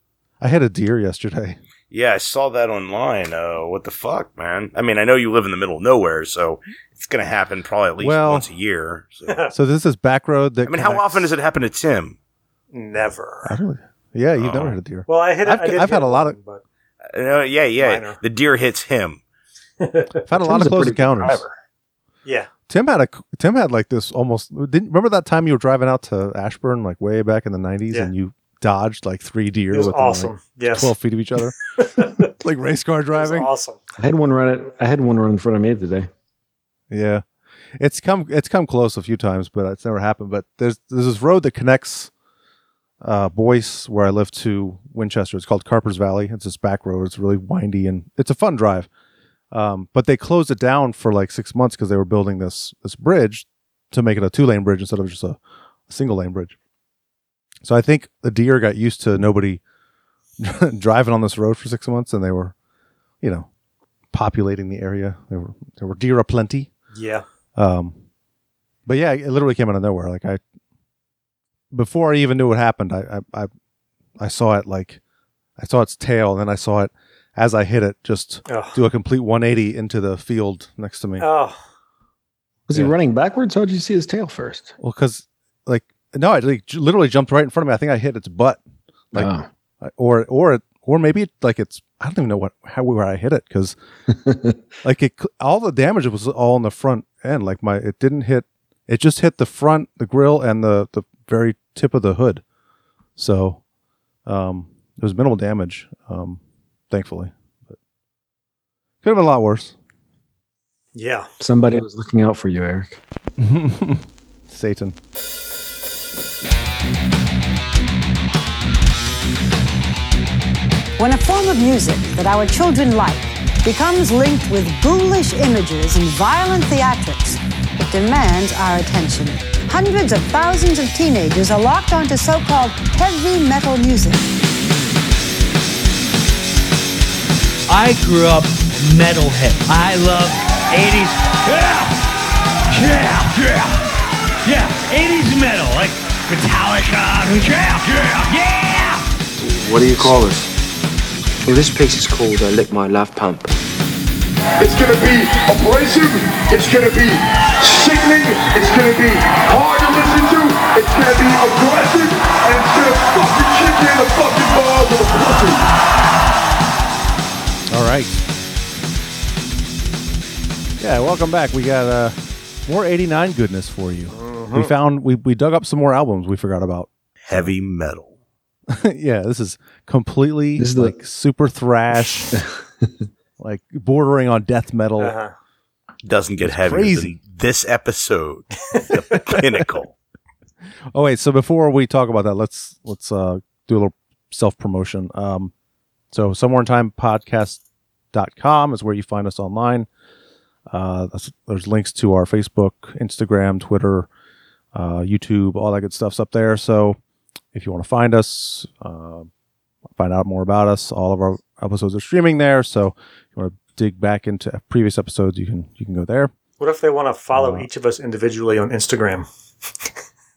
I had a deer yesterday. Yeah, I saw that online. Uh, what the fuck, man? I mean, I know you live in the middle of nowhere, so it's going to happen probably at least Well- once a year. So. I So this is back road that. mean, how connects- often does it happen to Tim? I Never. don't- yeah, you've Oh. never had a deer. Well, I hit. I've- I did I've hit had a lot of- one, but Uh, yeah, yeah. Minor. The deer hits him. I've had a lot of Tim's a close pretty good encounters. driver. yeah, Tim had a Tim had like this almost didn't remember that time you were driving out to Ashburn like way back in the nineties Yeah. and you dodged like three deer it was within like, awesome. yes, twelve feet of each other, it like race car was driving. awesome. I had one run. At, I had one run in front of me today. Yeah, it's come it's come close a few times, but it's never happened. But there's there's this road that connects uh, Boyce, where I live, to Winchester. It's called Carper's Valley. It's this back road. It's really windy and it's a fun drive. Um, but they closed it down for like six months because they were building this this bridge to make it a two lane bridge instead of just a, a single lane bridge. So I think the deer got used to nobody driving on this road for six months, and they were, you know, populating the area. There were there were deer aplenty. Yeah, Um, but yeah, it literally came out of nowhere. Like I, before I even knew what happened, I, I, I, I saw it like, I saw its tail, and then I saw it as I hit it just oh, do a complete 180 into the field next to me. Well, 'cause oh, Was Yeah. he running backwards? How'd you see his tail first? well, because like no, I like, j- literally jumped right in front of me. I think I hit its butt, Like- Oh. I- or or it, or maybe it, like it's I don't even know what how where I hit it because Oh. like it cl- all the damage was all in the front end. Like my it didn't hit it just hit the front, the grill, and the the very tip of the hood. So um, there was minimal damage, um, thankfully. But could have been a lot worse. yeah. Somebody was looking out for you, Eric. Satan. When a form of music that our children like becomes linked with ghoulish images and violent theatrics, it demands our attention. Hundreds of thousands of teenagers are locked onto so called heavy metal music. I grew up metalhead. I love 80s. Yeah! Yeah! Yeah! Yeah! 80s metal, like Metallica. Yeah! Yeah! Yeah! What do you call this? Well, this piece is called I Lick My Love Pump. It's gonna be abrasive. It's gonna be sickening. It's gonna be hard to listen to. It's gonna be aggressive, and it's gonna fucking kick you in the fucking balls with a pussy. All right. Yeah, welcome back. We got uh, more '89 goodness for you. We found we, we dug up some more albums we forgot about. Heavy metal. yeah, this is completely This is the- like super thrash, like bordering on death metal. Uh-huh. Doesn't get heavier crazy. than this episode. the pinnacle. Oh wait, so before we talk about that, let's let's uh, do a little self promotion. Um, so somewhere in time podcast.com is where you find us online. Uh, that's- there's links to our Facebook, Instagram, Twitter, uh, YouTube, all that good stuff's up there. So if you want to find us, uh, find out more about us, all of our episodes are streaming there. So if you want to dig back into previous episodes, you can you can go there. What if they want to follow each of us individually on Instagram?